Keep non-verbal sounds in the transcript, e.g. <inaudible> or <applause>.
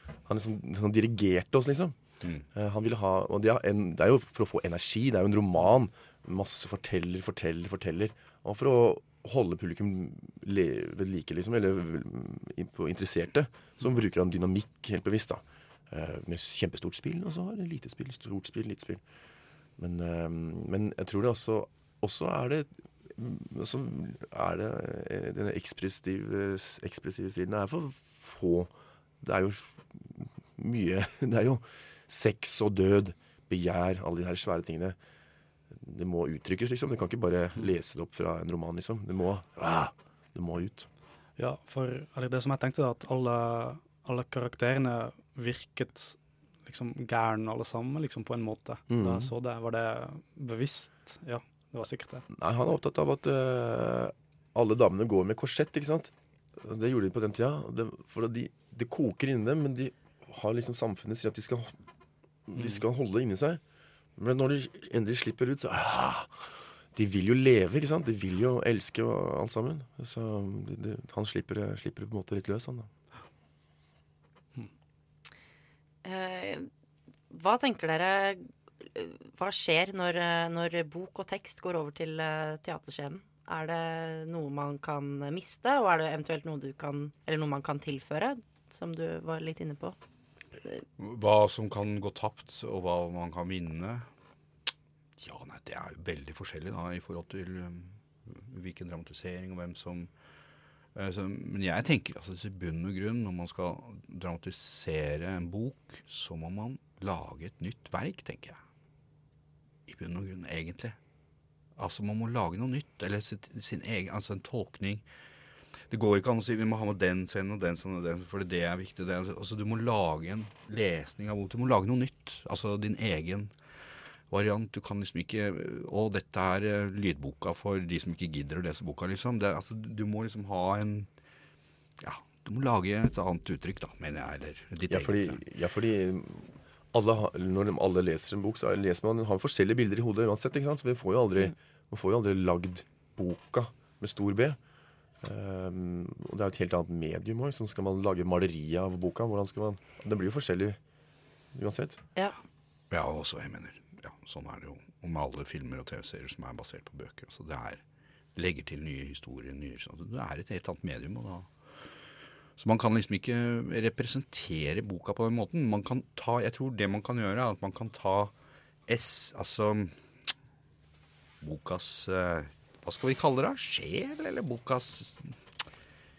Han liksom, han dirigerte oss, liksom. Mm. Uh, han ville ha Og det er, en, det er jo for å få energi. Det er jo en roman. Masse forteller, forteller, forteller. Og for å holde publikum ved like, liksom, eller interesserte, så bruker han dynamikk helt bevisst. da. Uh, med kjempestort spill, og så har det lite spill, stort spill, lite spill. Men, uh, men jeg tror det også Også er det så er det uh, denne ekspressive, ekspressive stilen er for få. Det er jo mye <laughs> Det er jo sex og død, begjær, alle de her svære tingene. Det må uttrykkes, liksom. Du kan ikke bare lese det opp fra en roman, liksom. Det må, ah, det må ut. Ja, for det som jeg tenkte, at alle, alle karakterene virket liksom gærne alle sammen, liksom på en måte. Mm. Da jeg så det. Var det bevisst? Ja, det var sikkert det. Nei, han er opptatt av at uh, alle damene går med korsett, ikke sant. Det gjorde de på den tida. Det, for de, det koker inni dem, men de har liksom samfunnet sier at de skal, de skal holde inni seg. Men når de endelig slipper ut, så ah, De vil jo leve, ikke sant. De vil jo elske og alt sammen. Så de, de, han slipper, slipper på en måte litt løs, han da. Eh, hva tenker dere Hva skjer når, når bok og tekst går over til eh, teaterscenen? Er det noe man kan miste, og er det eventuelt noe du kan Eller noe man kan tilføre, som du var litt inne på? Hva som kan gå tapt, og hva man kan vinne Ja, nei, det er jo veldig forskjellig da, i forhold til um, hvilken dramatisering og hvem som uh, så, Men jeg tenker altså i bunn og grunn, når man skal dramatisere en bok, så må man lage et nytt verk, tenker jeg. I bunn og grunn, egentlig. Altså, man må lage noe nytt, eller sin, sin egen, altså en tolkning. Det går ikke an å si vi må ha med den scenen og den scenen og den, for det er viktig. Det. er- Altså, du må lage en lesning av boken. Du må lage noe nytt. Altså din egen variant. Du kan liksom ikke Å, dette er eh, lydboka for de som ikke gidder å lese boka, liksom. Det, altså, du må liksom ha en Ja, du må lage et annet uttrykk, da, mener jeg. Eller ditt Ja, fordi, eget. ja, fordi alle, når de alle leser en bok, så leser man har forskjellige bilder i hodet uansett. ikke sant? Så vi får jo aldri, man får jo aldri lagd boka med stor B. Um, og det er et helt annet medium òg. Skal man lage maleri av boka? Hvordan skal man Den blir jo forskjellig uansett. Ja. Ja, også jeg mener. Ja, sånn er det jo og med alle filmer og TV-serier som er basert på bøker. Så det er legger til nye historier. Nye. Det er et helt annet medium. Og da, så man kan liksom ikke representere boka på den måten. Man kan ta, jeg tror det man kan gjøre, er at man kan ta S, altså bokas eh, Hva skal vi kalle det? Sjel? Eller bokas